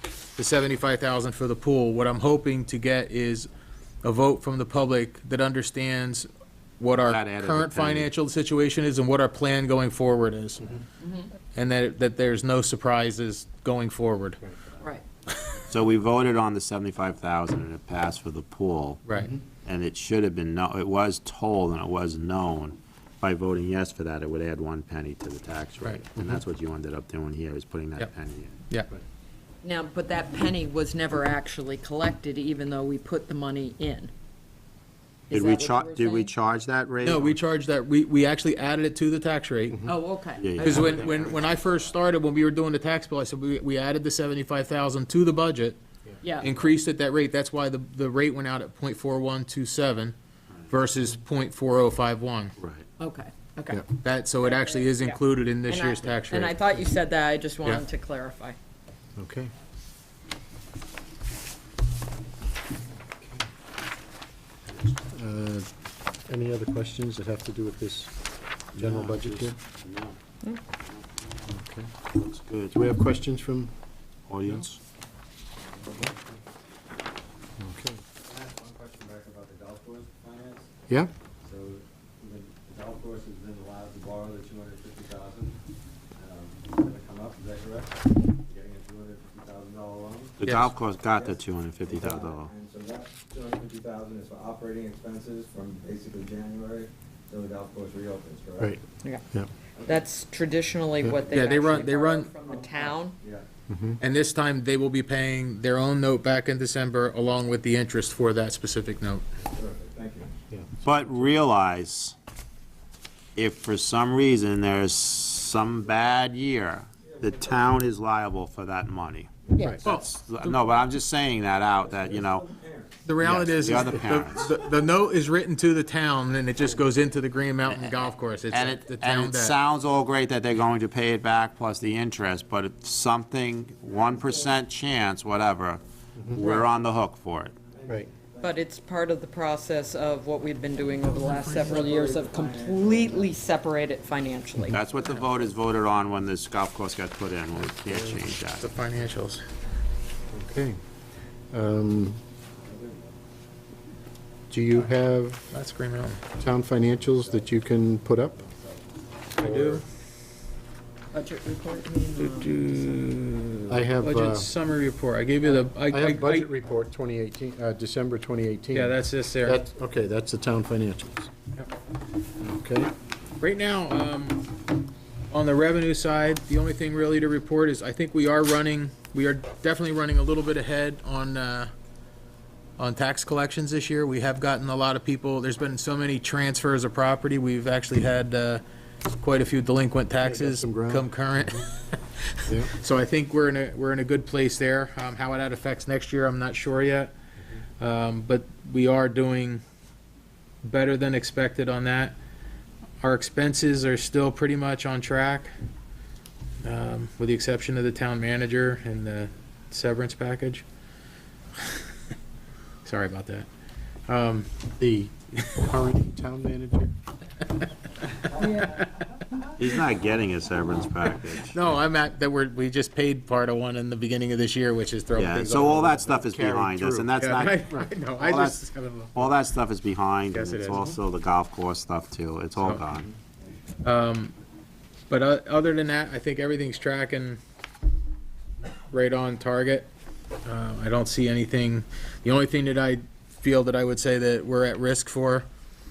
the seventy-five thousand for the pool. What I'm hoping to get is a vote from the public that understands what our That added a current penny. financial situation is and what our plan going forward is. Mm-hmm. And that, that there's no surprises going forward. Right. So we voted on the seventy-five thousand and it passed for the pool. Right. And it should have been, no, it was told and it was known, by voting yes for that, it would add one penny to the tax rate. Right. Mm-hmm. And that's what you ended up doing here, is putting that Yep. penny in. Yeah, Now, but that penny was never actually collected, even though we put the money in. Did Is we that what char, you were did we saying? charge that rate? no, we charged that, we, we actually added it to the tax rate. Oh, okay. hmm? Yeah, yeah. Because when, when, when I first started, when we were doing the tax bill, I said, we, we added the seventy-five thousand to the budget, Yeah. increased at that rate, that's why the, the rate went out at point four one two seven versus point four oh five one. Right. okay, okay. That, so it actually is Yeah. included in this And I- year's tax And I rate. thought you said that, I just Yeah. wanted to clarify. Okay. Uh, Any other questions that have to do with this general No, budget here? just- No, Okay. looks good. Do we have questions from, Audience? okay. I have one question back about the golf course finance. Yeah? So the the golf course has been allowed to borrow the two hundred fifty thousand. um, It's going to come up, is that correct? Getting a two hundred fifty thousand dollar loan? The Yes. golf course got the two hundred and fifty thousand dollar. And so that two hundred fifty thousand is for operating expenses from basically January till the golf course reopens, correct? Right, Yeah. yeah. That's traditionally what they Yeah, they run- actually they borrow run- from the town. Yeah. And this time, they will be paying their own note back in December along with the interest for that specific note. Perfect, thank you. But realize, if for some reason there's some bad year, the town is liable for that money. Yes. That's- No, but I'm just saying that out, that, you know, The reality Yes, is, the is other the- parents. the, the note is written to the town, and it just goes into the Green Mountain Golf Course. It's and the it, town and it debt. sounds all great that they're going to pay it back plus the interest, but it's something, one percent chance, whatever, Mm-hmm. we're on the hook for it. Right. But it's part of the process of what we've been doing over the last several years of completely separate it financially. That's what the voters voted on when this golf course got put in, we can't change that. The financials. Okay. Um, Do you have That's Green Mountain. town financials that you can put up? I do. Budget report, I mean, I have, uh, Budget summary report, I gave you the, I, I have I, I- budget report 2018, uh, December 2018. yeah, that's this there. That's, okay, that's the town financials. Okay, Right now, um, on the revenue side, the only thing really to report is, I think we are running, we are definitely running a little bit ahead on, uh, on tax collections this year. We have gotten a lot of people, there's been so many transfers of property, we've actually had, uh, quite a few delinquent taxes some ground. come current. yeah, So I think we're in a, we're in a good place there. Um, how that affects next year, I'm not sure yet. Mm-hmm. Um, but we are doing better than expected on that. Our expenses are still pretty much on track, um, with the exception of the town manager and the severance package. Sorry about that. Um, the current town manager. He's not getting his severance package. no, I'm at, that we're, we just paid part of one in the beginning of this year, which is throwing Yeah, things so off. all that stuff is Carried behind us, through. and that's Yeah, not, I- I know, I all just. all that stuff is behind, Yes, and it it's is. also the golf course stuff too, it's all So- gone. Um, But o- other than that, I think everything's tracking right on target. Uh, I don't see anything, the only thing that I feel that I would say that we're at risk for